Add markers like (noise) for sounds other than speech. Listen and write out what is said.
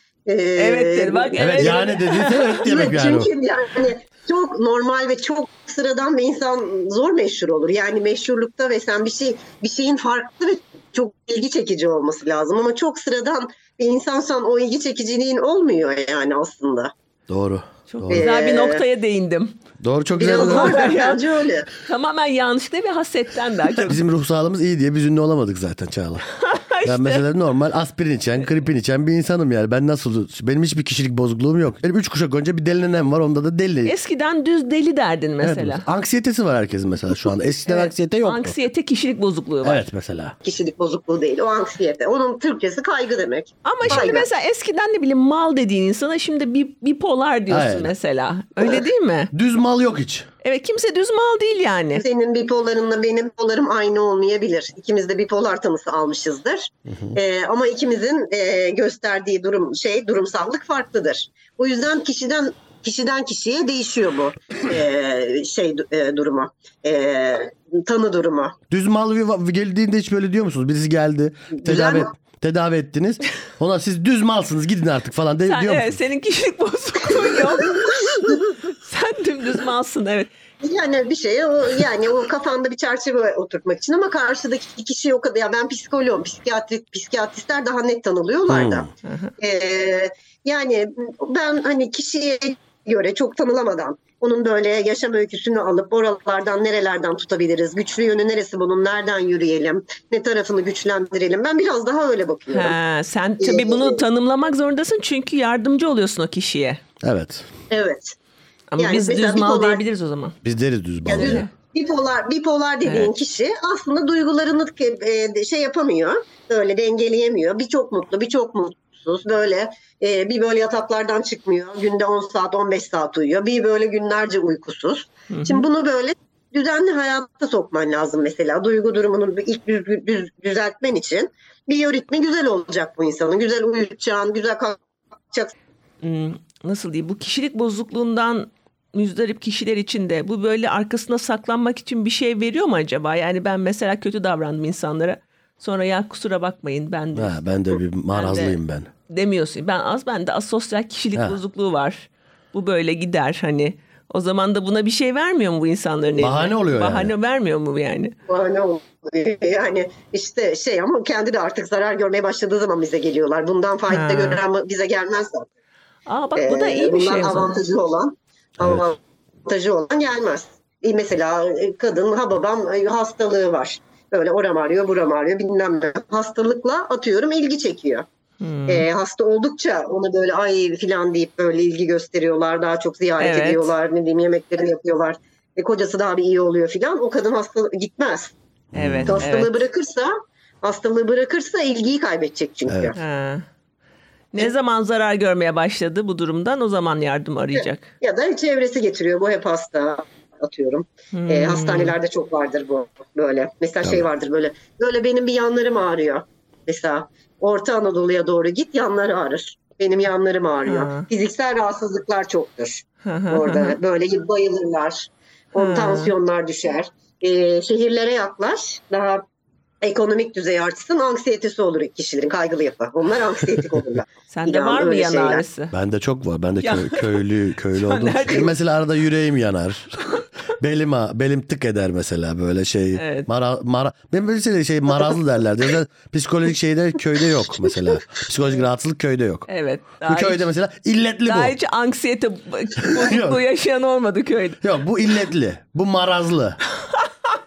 E, Evet dedi, bak, Evet, Evet. yani dediyse evet demek Evet, yani o. Çünkü yani çok normal ve çok sıradan bir insan zor meşhur olur. Yani meşhurlukta ve sen bir şey bir şeyin farklı ve çok ilgi çekici olması lazım ama çok sıradan bir insansan o ilgi çekiciliğin olmuyor yani aslında. Doğru. Çok Doğru. güzel bir Ee, noktaya değindim. Doğru çok güzel. Biraz dedin. var (laughs) bence öyle. Tamamen yanlışlıkla ve hasetten daha çok. Bizim ruh sağlığımız iyi diye biz ünlü olamadık (laughs) zaten Çağla. Ben mesela normal aspirin içen, kripin içen bir insanım yani. Ben nasıl, benim hiçbir kişilik bozukluğum yok. Benim üç kuşak önce bir delinenem var onda da deli. Eskiden düz deli derdin mesela. Evet, anksiyetesi var herkesin mesela şu anda. Eskiden Evet. anksiyete yoktu. Anksiyete kişilik bozukluğu var. Evet mesela. Kişilik bozukluğu değil o anksiyete. Onun Türkçesi kaygı demek. Ama şimdi Kaygı. mesela eskiden ne bileyim mal dediğin insana şimdi bi- bipolar diyorsun Aynen. mesela. Öyle değil mi? Düz mal yok hiç. Evet kimse düz mal değil yani. Senin bipolarınla benim bipolarım aynı olmayabilir. İkimiz de bipolar tanısı almışızdır. Ee, ama ikimizin e, gösterdiği durum şey durumsallık farklıdır. O yüzden kişiden kişiden kişiye değişiyor bu e, şey e, durumu. E, tanı durumu. Düz mal bir- geldiğinde hiç böyle diyor musunuz? Birisi geldi tedavi, ama- tedavi ettiniz. Ona siz düz malsınız gidin artık falan de, Sen, diyor evet, musunuz? senin kişilik (laughs) bozukluğun yok. Sen dümdüz malsın evet. Yani bir şeye o yani o kafanda bir çerçeve oturtmak için ama karşıdaki kişi o kadar ya ben psikoloğum, psikiyatrist, psikiyatristler daha net tanılıyorlar da. Hmm. Aha. Ee, yani ben hani kişiye göre çok tanılamadan onun böyle yaşam öyküsünü alıp oralardan nerelerden tutabiliriz? Güçlü yönü neresi bunun? Nereden yürüyelim? Ne tarafını güçlendirelim? Ben biraz daha öyle bakıyorum. Ha, sen tabii Ee, bunu tanımlamak zorundasın çünkü yardımcı oluyorsun o kişiye. Evet. Evet. Ama Yani biz mesela düz mal bipolar- diyebiliriz o zaman. Biz deriz düz mal. Yani diye. bipolar bipolar dediğin Evet. kişi aslında duygularını e, şey yapamıyor. Böyle dengeleyemiyor. Bir çok mutlu, bir çok mutsuz. Böyle e, bir böyle yataklardan çıkmıyor. Günde 10 saat, 15 saat uyuyor. Bir böyle günlerce uykusuz. Hı hı. Şimdi bunu böyle düzenli hayatta sokman lazım mesela. Duygu durumunu bir ilk düz, düz- düzeltmen için biyoritmi güzel olacak bu insanın. Güzel uyutacaksın, güzel kalkacaksın. Hmm, nasıl diyeyim bu kişilik bozukluğundan müzdarip kişiler için de bu böyle arkasına saklanmak için bir şey veriyor mu acaba? Yani ben mesela kötü davrandım insanlara. Sonra ya kusura bakmayın ben de Ha, ben de bir marazlıyım ben. demiyorsun. Ben az bende asosyal kişilik Ha. bozukluğu var. Bu böyle gider hani. O zaman da buna bir şey vermiyor mu bu insanların eline? Bahane oluyor yani. Bahane vermiyor mu bu yani? Bahane oluyor. Yani işte şey ama kendi de artık zarar görmeye başladığı zaman bize geliyorlar. Bundan fayda Ha. gören bize gelmez zaten. Aa bak bu da Ee, iyi bir bundan şey o zaman. avantajı olan Evet. avantajı olan gelmez. E, Mesela e, kadın ha babam e, hastalığı var. Böyle oram ağrıyor buram ağrıyor bilmem ne. Hastalıkla atıyorum ilgi çekiyor. Hmm. E, hasta oldukça ona böyle ay filan deyip böyle ilgi gösteriyorlar. Daha çok ziyaret Evet. ediyorlar. Ne diyeyim yemeklerini yapıyorlar. E, kocası daha bir iyi oluyor filan. O kadın hasta gitmez. Evet, Hastalığı evet. bırakırsa hastalığı bırakırsa ilgiyi kaybedecek çünkü. Evet. Ha. Ne zaman zarar görmeye başladı bu durumdan o zaman yardım arayacak. Ya da çevresi getiriyor bu hep hasta atıyorum. Hmm. E, hastanelerde çok vardır bu böyle. Mesela şey vardır böyle. Böyle benim bir yanlarım ağrıyor. Mesela Orta Anadolu'ya doğru git yanlar ağrır. Benim yanlarım ağrıyor. Ha. Fiziksel rahatsızlıklar çoktur. Hı hı hı. Orada böyle bayılırlar. Ha. On tansiyonlar düşer. Ee, şehirlere yaklaş. Daha ekonomik düzey artsın. Anksiyetesi olur kişilerin kaygılı yapı. Onlar anksiyetik olurlar. Sende Ya, var mı öyle yan şeyler. ağrısı? Bende çok var. Ben de Ya. kö- köylü köylü Ya oldum. nerede- Mesela arada (laughs) yüreğim yanar. belim ağ- belim tık eder mesela böyle şey. Evet. Mara, mara, ben mesela şey marazlı derlerdi. Mesela psikolojik şeyde köyde yok mesela. Psikolojik rahatsızlık köyde yok. Evet. Bu daha köyde hiç, mesela illetli bu. daha hiç anksiyete (laughs) bozukluğu yaşayan olmadı köyde. Yok bu illetli. Bu marazlı.